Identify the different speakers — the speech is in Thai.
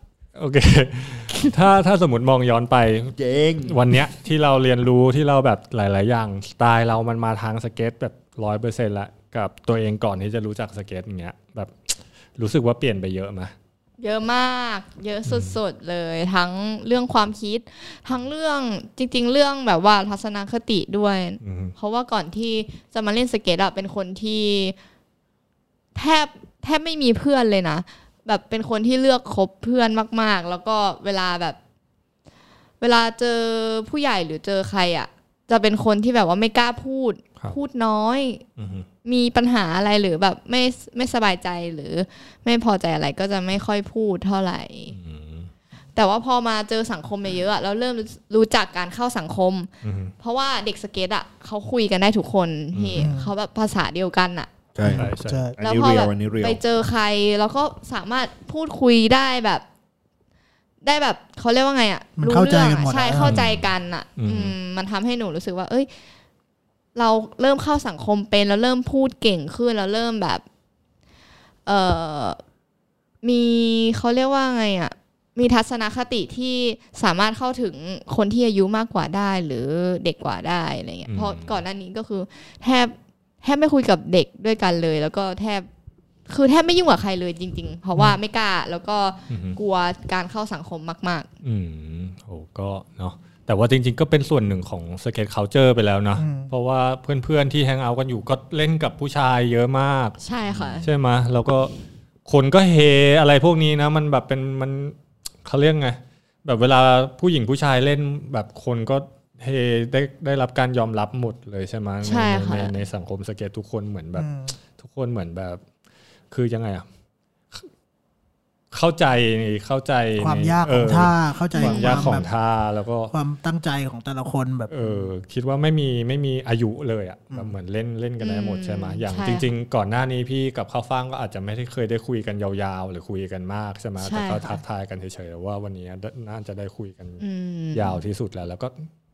Speaker 1: โอเค ถ้าถ้าสมมติมองย้อนไป
Speaker 2: เจ๊ง
Speaker 1: วันเนี้ยที่เราเรียนรู้ที่เราแบบหลาย ๆ อย่างสไตล์เรามันมาทางสเก็ตแบบร้อยเปอร์เซ็นต์ละกับตัวเองก่อนที่จะรู้จักสเก็ตอย่างเงี้ยแบบ รู้สึกว่าเปลี่ยนไปเยอะไหม
Speaker 3: เยอะมาก เยอะสุดๆเลย ทั้งเรื่องความคิด ทั้งเรื่องจริง ๆ เรื่องแบบว่าทัศนคติด้วย
Speaker 1: อืม
Speaker 3: เพราะว่าก่อนที่จะมาเล่นสเก็ตอะเป็นคนที่แทบแทบไม่มีเพื่อนเลยนะ แบบเป็นคนที่เลือกคบเพื่อนมาก ๆ แล้วก็เวลาแบบ เวลาเจอผู้ใหญ่หรือเจอใครอะจะเป็นคนที่แบบว่าไม่กล้าพูด
Speaker 1: ครับ
Speaker 3: พูดน้อย
Speaker 1: อืม
Speaker 3: มีปัญหาอะไรหรือแบบไม่ไม่สบายใจหรือไม่พอใจอะไรก็จะไม่ค่อยพูดเท่าไหร่
Speaker 1: อืม
Speaker 3: แต่ว่าพอมาเจอสังคมเยอะๆอะเราเริ่มรู้จักการเข้าสังคม
Speaker 1: อืม
Speaker 3: เพราะว่าเด็กสเก็ตอ่ะเขาคุยกันได้ทุกคนที่เขาแบบภาษาเดียวกันอ่ะ
Speaker 2: ใช่
Speaker 1: ใช่ใช่
Speaker 4: ใช่
Speaker 3: แล้วพอแบบไปเจอใครแล้วก็สามารถพูดคุยได้แบบ ได้แบบเขาเรียกว่าไงอ่ะ
Speaker 4: มัน
Speaker 3: รู้
Speaker 4: เข้าใจ
Speaker 3: รื่อง
Speaker 4: กัน
Speaker 3: อะ
Speaker 4: หมดอะ
Speaker 3: ใช่เข้าใจกันอ่ะ อืมมันทำให้หนูรู้สึกว่า เอ้ย เราเริ่มเข้าสังคมเป็นแล้วเริ่มพูดเก่งขึ้นแล้วเริ่มแบบ เอ่อมีเขาเรียกว่าไงอ่ะ มีทัศนคติที่สามารถเข้าถึงคนที่อายุมากกว่าได้ หรือเด็กกว่าได้อะไรเงี้ยเพราะก่อนหน้านี้ก็คือแทบแทบไม่คุยกับเด็กด้วยกันเลย แล้วก็แทบคือแทบไม่ยุ่งกับใครเลยจริง ๆ เพราะว่าไม่กล้าแล้วก็กลัวการเข้าสังคมมาก
Speaker 1: อืมโอ้ก็เนาะแต่ว่าจริง ๆ ก็เป็นส่วนหนึ่งของสเก็ตเคาเจอร์ไปแล้วนะ
Speaker 4: อืม
Speaker 1: เพราะว่าเพื่อน ๆ ที่แฮงเอาท์กันอยู่ก็เล่นกับผู้ชายเยอะมาก
Speaker 3: ๆ ใช่ค่ะ
Speaker 1: ใช่ไหมยแล้วก็คนก็เฮอะไรพวกนี้นะ มันแบบเป็นมันเขาเรียกไง แบบเวลาผู้หญิงผู้ชายเล่นแบบคนก็เฮได้ได้รับการยอมรับหมดเลยใช่ไหมย
Speaker 3: ใช่ค่ะ
Speaker 1: ในในสังคมสเก็ตทุกคนเหมือนแบบ
Speaker 4: อืม
Speaker 1: ทุกคนเหมือนแบบ คือยังไงอ่ะ เข้าใจเข้าใจใน
Speaker 4: ความยาก
Speaker 1: เ
Speaker 4: ของท่าเข้าใจ
Speaker 1: ความยากของ
Speaker 4: แบบ
Speaker 1: ท่าแล้วก็
Speaker 4: ความตั้งใจของแต่ละคนแบบ
Speaker 1: เออคิดว่าไม่มีไม่มีอายุเลยอะ่ะแบบเหมือนเล่นเล่นกันได้หมด
Speaker 3: อืม
Speaker 1: ใช่ไหม
Speaker 3: ใช่
Speaker 1: อย่างจริง ๆ ก่อนหน้านี้พี่กับข้าวฟ่างก็อาจจะไม่ได้เคยได้คุยกันยาวๆ หรือคุยกันมากใช่ไหมแต่ก็ทักทายกันเฉยๆแต่ว่าวันนี้น่าจะได้คุยกัน
Speaker 3: อืม
Speaker 1: ยาวที่สุดแล้ว แล้วก็